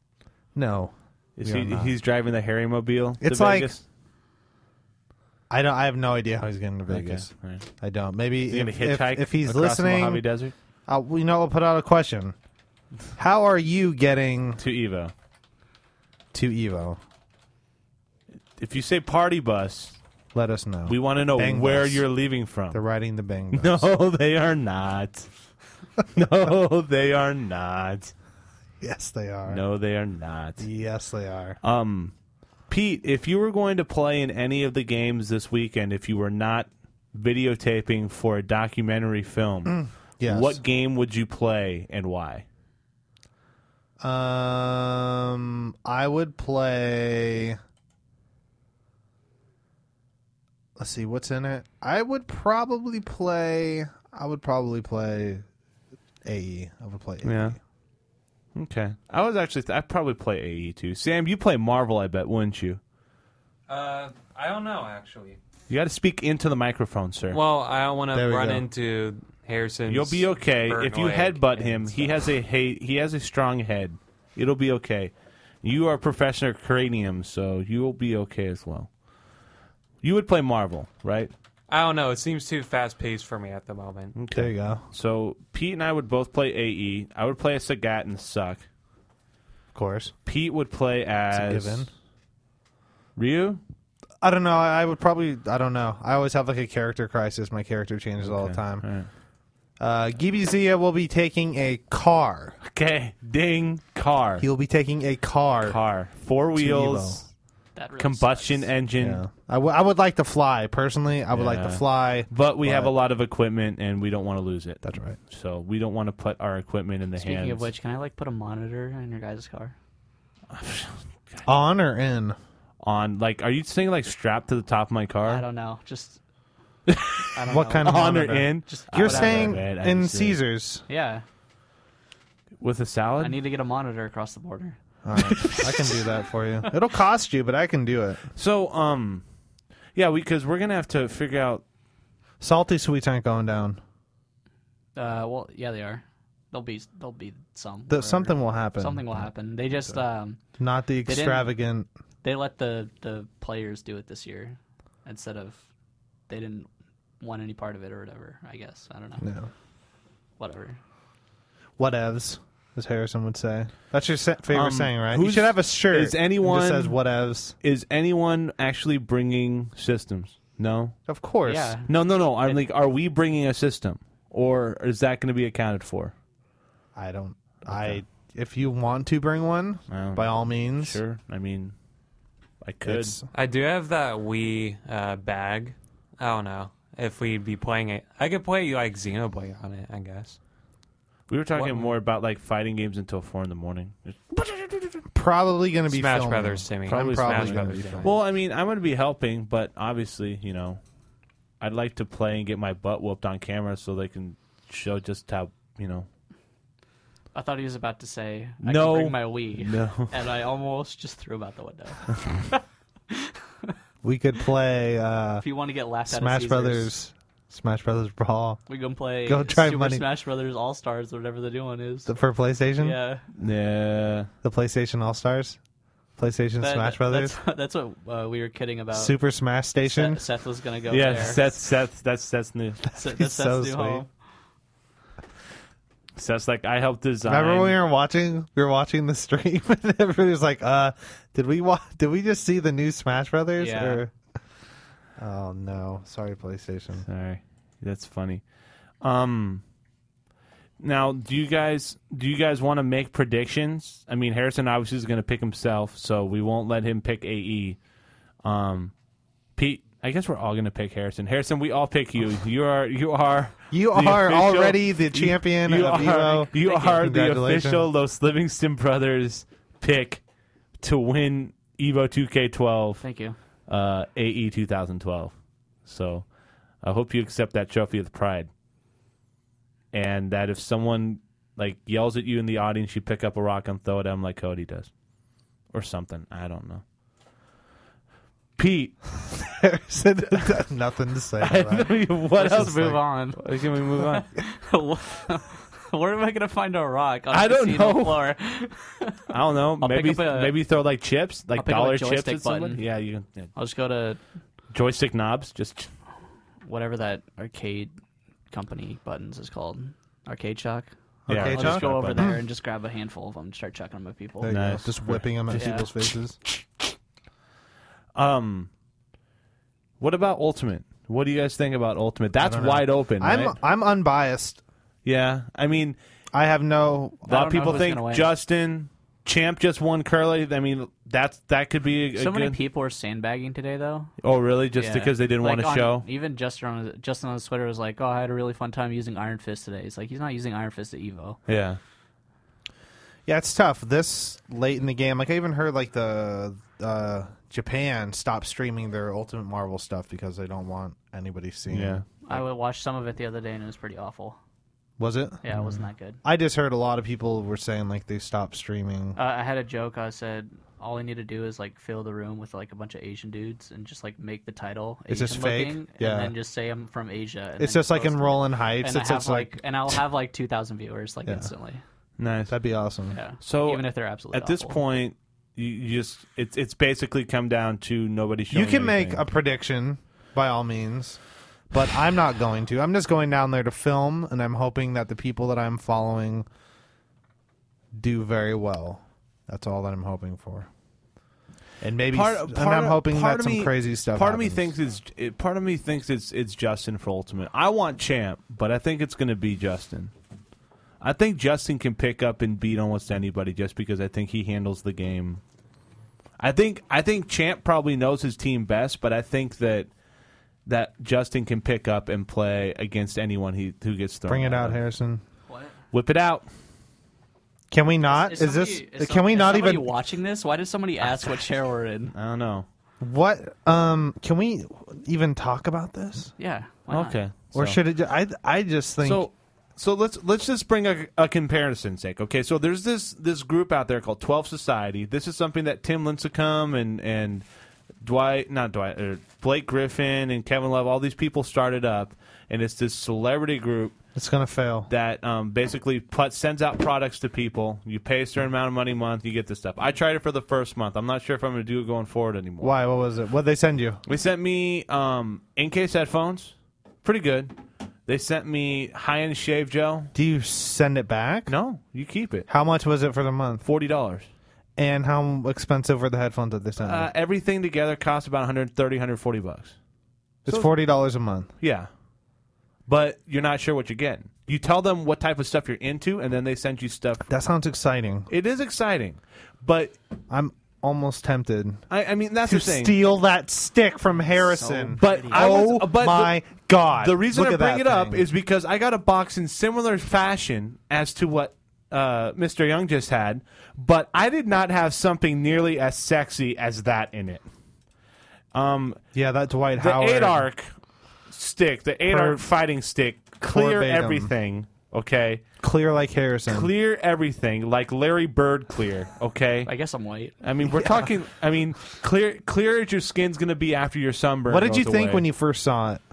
no. Is We he, are not. he's driving the Harry Mobile? It's to like- Vegas? I don't. I have no idea how he's getting to Okay, Vegas. all right. I don't. Maybe He's gonna if, if, hitchhike if he's across the Mojave listening, Desert uh, you know, I'll put out a question. How are you getting to Evo. to Evo? If you say party bus, Let us know. we want to know Bang where bus. you're leaving from. They're riding the bang. Bus. No, they are not. no, they are not. Yes, they are. No, they are not. Yes, they are. Um, Pete, if you were going to play in any of the games this weekend, if you were not videotaping for a documentary film, Mm. yes. what game would you play and why? Um, I would play. Let's see what's in it. I would probably play. I would probably play AE. I would play. E. AE. Okay. I was actually, th- I'd probably play AE too. Sam, you play Marvel, I bet, wouldn't you? Uh, I don't know actually. You got to speak into the microphone, sir. Well, I don't want There to we run go. into Harrison. You'll be okay if you headbutt him. He has a ha- he has a strong head. It'll be okay. You are a professional cranium, so you will be okay as well. You would play Marvel, right? I don't know. It seems too fast paced for me at the moment. There you go. So Pete and I would both play AE. I would play a Sagat and suck. Of course. Pete would play as given. Ryu. I don't know. I, I would probably. I don't know. I always have like a character crisis. My character changes all the time. All right. Uh, Gibi Zia will be taking a car. Okay, ding car, He'll be taking a car. car, four wheels, That really combustion sucks. engine. Yeah. I, w- I would like to fly personally. I would like to Yeah. fly. But we have a But- lot of equipment, and we don't want to lose it. That's right. So we don't want to put our equipment in the Speaking hands. of which, can I like put a monitor in your guys' car? On or in? on like are you saying like strapped to the top of my car I don't know. Just I don't What know. kind of on or monitor? in Just You're whatever. saying Man, I in just- Caesars. Yeah, with a salad I need to get a monitor across the border. All right. I can do that for you. It'll cost you, but I can do it. so um yeah because we're gonna have to figure out Salty sweets aren't going down. Uh, well, yeah, they are. There'll be there'll be some. The, wherever. something will happen. something will happen. They just um Not the didn't- extravagant. they let the the players do it this year instead of they didn't want any part of it or whatever. I guess I don't know. No. Whatever. Whatevs, as Harrison would say. That's your sa- favorite Um, saying, right? You who's- should have a shirt. is anyone- that says whatevs? is anyone actually bringing systems no Of course. Yeah. no no no i'm like are we bringing a system or is that gonna be accounted for I don't. I. If you want to bring one, Well, by all means. sure i mean i could It's- I do have that Wii uh, bag. I don't know if we'd be playing it. I could play like Xenoblade on it, I guess. we were talking What- more about like fighting games until four in the morning probably going to be Smash filming. Brothers, Timmy. Probably Smash Smash Brothers. Brothers. Well, I mean, I'm going to be helping, but obviously, you know, I'd like to play and get my butt whooped on camera so they can show just how, you know. I thought he was about to say I No. can bring my Wii, No. and I almost just threw him out the window. We could play uh, if you want to get laughed at, at Smash Caesars, Brothers. Smash Brothers Brawl We can play Go try Super money. Smash Brothers All Stars, whatever the new one is. the, for PlayStation. yeah, Yeah. The PlayStation All Stars, PlayStation That- Smash that- Brothers, That's, that's what uh, we were kidding about. Super Smash Station. Seth, Seth was gonna go Yeah, there. Seth, Seth, that's Seth's new. Seth, He's that's Seth's so new sweet. home. Seth's like, I helped design. Remember when we were watching? We were watching the stream, and everybody was like, "Uh, did we wa- Did we just see the new Smash Brothers?" Yeah. Or... Oh no! Sorry, PlayStation. Sorry. That's funny. Um,. Now, do you guys do you guys want to make predictions? I mean, Harrison obviously is going to pick himself, so we won't let him pick AE. Um, Pete, I guess we're all going to pick Harrison. Harrison, we all pick you. You are you are You the are official- already the champion You of E are, Evo. you are the Congratulations. official Los Livingston Brothers pick to win Evo 2K12 Thank you. uh, AE 2012. So I hope you accept that trophy with pride. And that if someone like yells at you in the audience, you pick up a rock and throw it at him like Cody does, or something. I don't know. Pete, Harrison, nothing to say. to that. what Let's else? just move on. Can we move on? Where am I gonna find a rock? On I a don't casino know. Floor? I don't know. I'll pick maybe up a- maybe throw like chips, like pick up a dollar chips joystick at someone. button. Yeah, you yeah. I'll just go to joystick knobs. Just whatever that arcade company buttons is called. Arcade Shock. yeah, Okay, I'll Chuck? just go over button. there and just grab a handful of them and start chucking them at people. There you Nice. go. Just whipping them at Yeah. people's faces. Um, what about Ultimate? What do you guys think about Ultimate? That's don't know. wide open, I'm right? I'm unbiased. Yeah, I mean, I have no. a lot of don't know people who's gonna think win. Justin Champ just won Curly. I mean, that's that could be a, a So many good- people are sandbagging today, though. Oh, really? Just Yeah. because they didn't Like want to on- show? Even Justin on his, Justin on his Twitter was like, "Oh, I had a really fun time using Iron Fist today." He's like, he's not using Iron Fist at Evo. Yeah. Yeah, it's tough this late in the game. Like I even heard like the uh, Japan stop streaming their Ultimate Marvel stuff because they don't want anybody seeing. Yeah. I would watch some of it the other day and it was pretty awful. Was it? Yeah, it Mm. wasn't that good. I just heard a lot of people were saying like they stopped streaming. Uh, I had a joke. I said, all I need to do is like fill the room with like a bunch of Asian dudes and just like make the title It's Asian just fake? looking, Yeah. and then just say I'm from Asia. And it's then just like post in it. Rolling Heights. And I It's, have it's like, like, and I'll have like two thousand viewers like instantly. Nice. that'd be awesome. Yeah. So, even if they're absolutely At this awful. point, you, you just it's it's basically come down to nobody showing. You can make anything. a prediction by all means, but I'm not going to. I'm just going down there to film, and I'm hoping that the people that I'm following do very well. That's all that I'm hoping for. And maybe, and I'm hoping part that of some me- crazy stuff. Part of me happens. thinks it's it, part of me thinks it's it's Justin for ultimate. I want champ, but I think it's going to be Justin. I think Justin can pick up and beat almost anybody just because I think he handles the game. I think I think champ probably knows his team best, but I think that that Justin can pick up and play against anyone he who gets thrown. Bring it at out, him. Harrison. What? Whip it out. Can we not? Is, this? uh, can we not even? watching this? Why did somebody ask what chair we're in? I don't know. What? Um. Can we even talk about this? Yeah. why not? Okay. Or So- should it? ju- I I just think. So, so let's let's just bring a, a comparison's sake. Okay, so there's this this group out there called Twelve Society. This is something that Tim Lincecum and and Dwight, not Dwight, or Blake Griffin and Kevin Love, all these people started up, and it's this celebrity group it's gonna fail. that um, basically put, sends out products to people. You pay a certain amount of money a month, you get this stuff. I tried it for the first month. I'm not sure if I'm going to do it going forward anymore. Why? What was it? What they send you? They sent me um, in case headphones, pretty good. They sent me high end shave gel. Do you send it back? No, you keep it. How much was it for the month? Forty dollars. And how expensive were the headphones at this time? Uh, everything together costs about 130, 140 bucks. it's so- forty dollars a month. Yeah, but you're not sure what you're getting. You tell them what type of stuff you're into, and then they send you stuff. That sounds exciting. It is exciting, but I'm almost tempted I, I mean that's to the thing. steal that stick from Harrison. But I oh was- but my the- god! the reason Look I at bring that it up thing. is because I got a box in similar fashion as to what uh, Mr. Young just had, but I did not have something nearly as sexy as that in it. yeah, that Dwight the Howard. eight arc stick, the eight Per- arc fighting stick, clear verbatim. everything. Okay, clear like Harrison. clear everything like Larry Bird clear. Okay, I guess I'm white. I mean we're talking. I mean clear, clear as your skin's gonna be after your sunburn. What did you goes think away. when you first saw it?